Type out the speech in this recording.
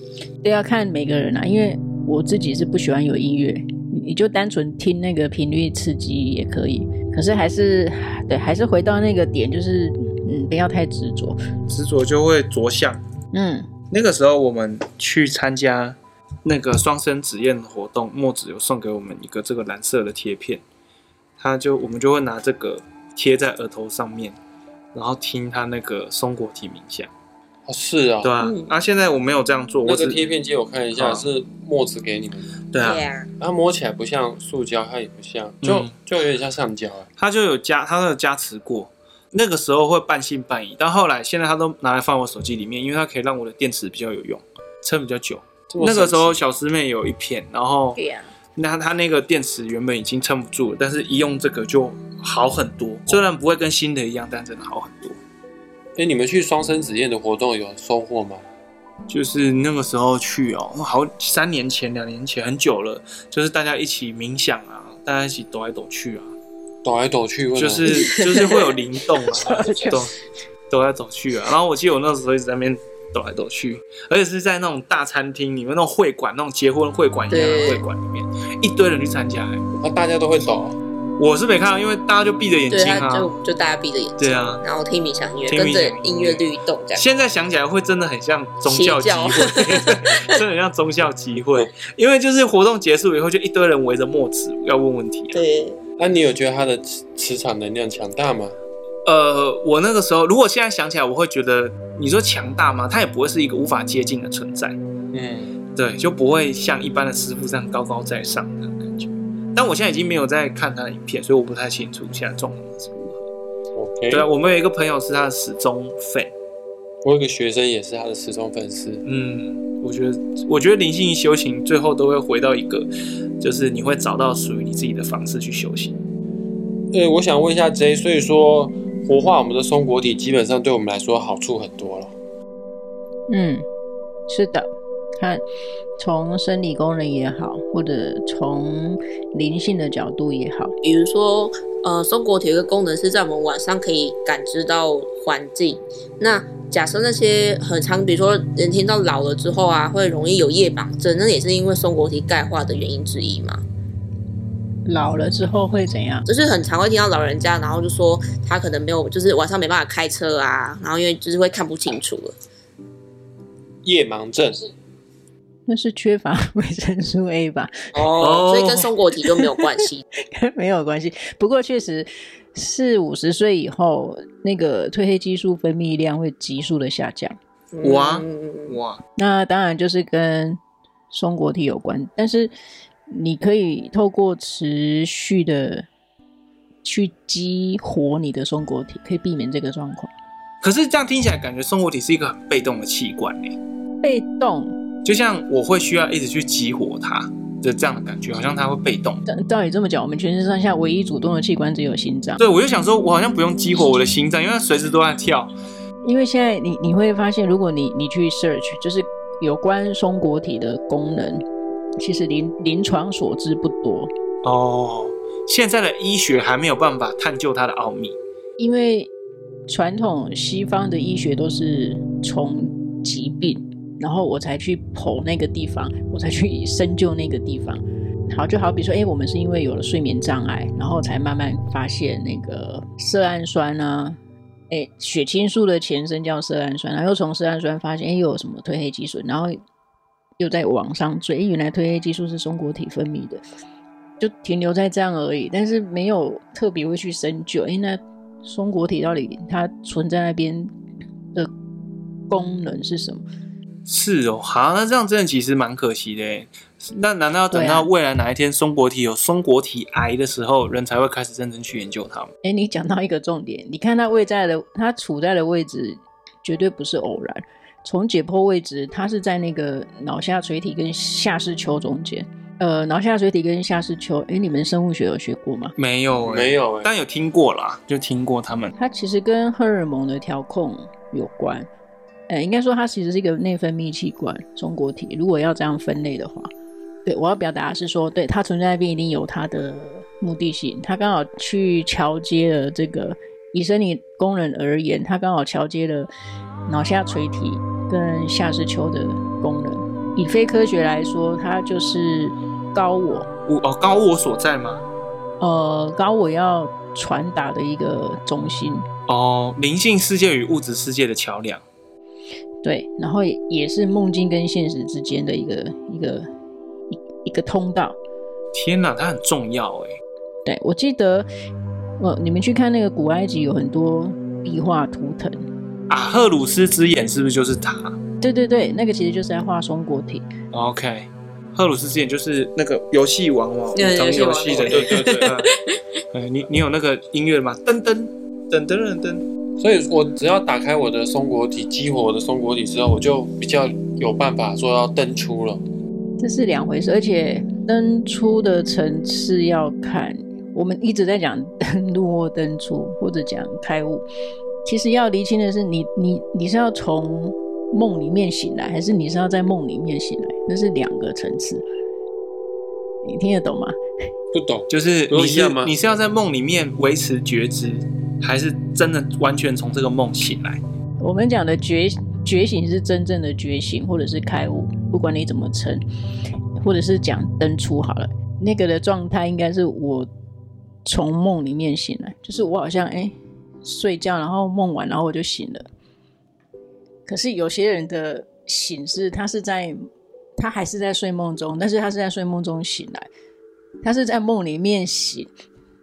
对，要看每个人啦、因为我自己是不喜欢有音乐，你你就单纯听那个频率刺激也可以。可是还是对，还是回到那个点，就是嗯，不要太执着。执着就会着相。嗯，那个时候我们去参加那个双生纸宴的活动，墨子有送给我们一个这个蓝色的贴片，他就我们就会拿这个贴在额头上面，然后听他那个松果体冥想，哦是啊对，啊，嗯啊，现在我没有这样做，那我个只贴片借我看一啊下，是墨子给你们的。对啊，啊，它摸起来不像塑胶，它也不像，就、嗯就有点像橡胶、啊。他就有加他都有加持过。那个时候会半信半疑，但后来现在他都拿来放我手机里面，因为它可以让我的电池比较有用，撑比较久。这么那神奇个时候小师妹有一片，然后对啊，那它那个电池原本已经撑不住了，但是一用这个就好很多。虽然不会跟新的一样，但真的好很多。哎、你们去双生子宴的活动有收获吗？就是那个时候去哦，好三年前、两年前，很久了。就是大家一起冥想啊，大家一起抖来抖去啊，抖来抖去，为什啊就么是就是会有灵动 啊，抖抖来抖去啊。然后我记得我那时候一直在那边抖来抖去，而且是在那种大餐厅里面，那种会馆、那种结婚会馆一样的对会馆里面，一堆人去参加、欸。啊，大家都会抖，我是没看到，因为大家就闭着眼对睛他啊。就就大家闭着眼睛，对啊然后听冥想音乐，听冥跟想着音乐律动这样。现在想起来会真的很像宗教集会， 真的很像宗教集会，因为就是活动结束以后，就一堆人围着墨子要问问题、啊。对，那、你有觉得它的磁磁场能量强大吗？呃，我那个时候如果现在想起来，我会觉得你说强大吗？它也不会是一个无法接近的存在。嗯，对，就不会像一般的师傅这样高高在上的感觉。但我现在已经没有在看他的影片，所以我不太清楚现在状况是如何。 OK，对啊，我们有一个朋友是他的始终 fan，我有个学生也是他的死忠粉丝，嗯，我觉得我觉得灵性修行最后都会回到一个，就是你会找到属于你自己的方式去修行。对，我想问一下 J，所以说活化我们的松果体，基本上对我们来说好处很多了。嗯，是的，看从生理功能也好，或者从灵性的角度也好，比如说，呃，松果体有一个功能是在我们晚上可以感知到环境。那假设那些很长，比如说人听到老了之后啊，会容易有夜盲症，那也是因为松果体钙化的原因之一嘛。老了之后会怎样？就是很常会听到老人家，然后就说他可能没有，就是晚上没办法开车啊，然后因为就是会看不清楚了。夜盲症那是缺乏 维生素 A 吧？哦所以跟松果体就没有关系。 没有关系，不过确实四五十岁以后，那个褪黑激素分泌量会急速的下降。哇嗯哇，那当然就是跟松果体有关，但是你可以透过持续的去激活你的松果体，可以避免这个状况。可是这样听起来感觉松果体是一个很被动的器官诶、被动就像我会需要一直去激活它的这样的感觉，好像它会被动。照照你这么讲，我们全身上下唯一主动的器官只有心脏，对，我就想说，我好像不用激活我的心脏，因为它随时都在跳。因为现在你你会发现，如果你你去 search，就是有关松果体的功能，其实临临床所知不多，哦，现在的医学还没有办法探究它的奥秘。因为传统西方的医学都是从疾病，然后我才去剖那个地方，我才去深究那个地方。好，就好比说，哎、我们是因为有了睡眠障碍，然后才慢慢发现那个色氨酸啊，哎、血清素的前身叫色氨酸，然后又从色氨酸发现，哎、又有什么褪黑激素，然后又在往上追，哎、原来褪黑激素是松果体分泌的，就停留在这样而已，但是没有特别会去深究，哎、那松果体到底它存在那边的功能是什么？是哦，好，那这样真的其实蛮可惜的耶。那难道等到对啊未来哪一天松果体有松果体癌的时候，人才会开始认真去研究它吗？哎，你讲到一个重点，你看它位在的，它处在的位置绝对不是偶然。从解剖位置，它是在那个脑下垂体跟下视丘中间。呃，脑下垂体跟下视丘，哎，你们生物学有学过吗？没有，没有，有哎、但有听过啦，就听过他们。它其实跟荷尔蒙的调控有关。呃，应该说它其实是一个内分泌器官，松果体。如果要这样分类的话，对我要表达的是说，对它存在那边一定有它的目的性。它刚好去桥接了这个，以生理功能而言，它刚好桥接了脑下垂体跟下视丘的功能。以非科学来说，它就是高我我哦，高我所在吗？呃高我要传达的一个中心。哦，灵性世界与物质世界的桥梁。对，然后也也是梦境跟现实之间的一个一个一一个通道。天哪，它很重要哎。对我记得，呃，你们去看那个古埃及有很多壁画图腾，啊，赫鲁斯之眼是不是就是它对对对，那个其实就是在画松果体。 ？OK，赫鲁斯之眼就是那个游戏王嘛，对武藤游戏的，游对戏对 对。嗯嗯你你有那个音乐吗？噔噔噔噔噔噔。所以我只要打开我的松果体，激活我的松果体之后，我就比较有办法说要登出了。这是两回事，而且登出的层次要看。我们一直在讲登录或登出，或者讲开悟。其实要厘清的是你，你你是要从梦里面醒来，还是你是要在梦里面醒来？那是两个层次。你听得懂吗？不懂，就是不你一样吗是你是要在梦里面维持觉知，还是真的完全从这个梦醒来？我们讲的觉觉醒是真正的觉醒，或者是开悟，不管你怎么称，或者是讲登出好了，那个的状态应该是我从梦里面醒来，就是我好像哎、诶睡觉，然后梦完，然后我就醒了。可是有些人的醒是，他是在他还是在睡梦中，但是他是在睡梦中醒来，他是在梦里面醒，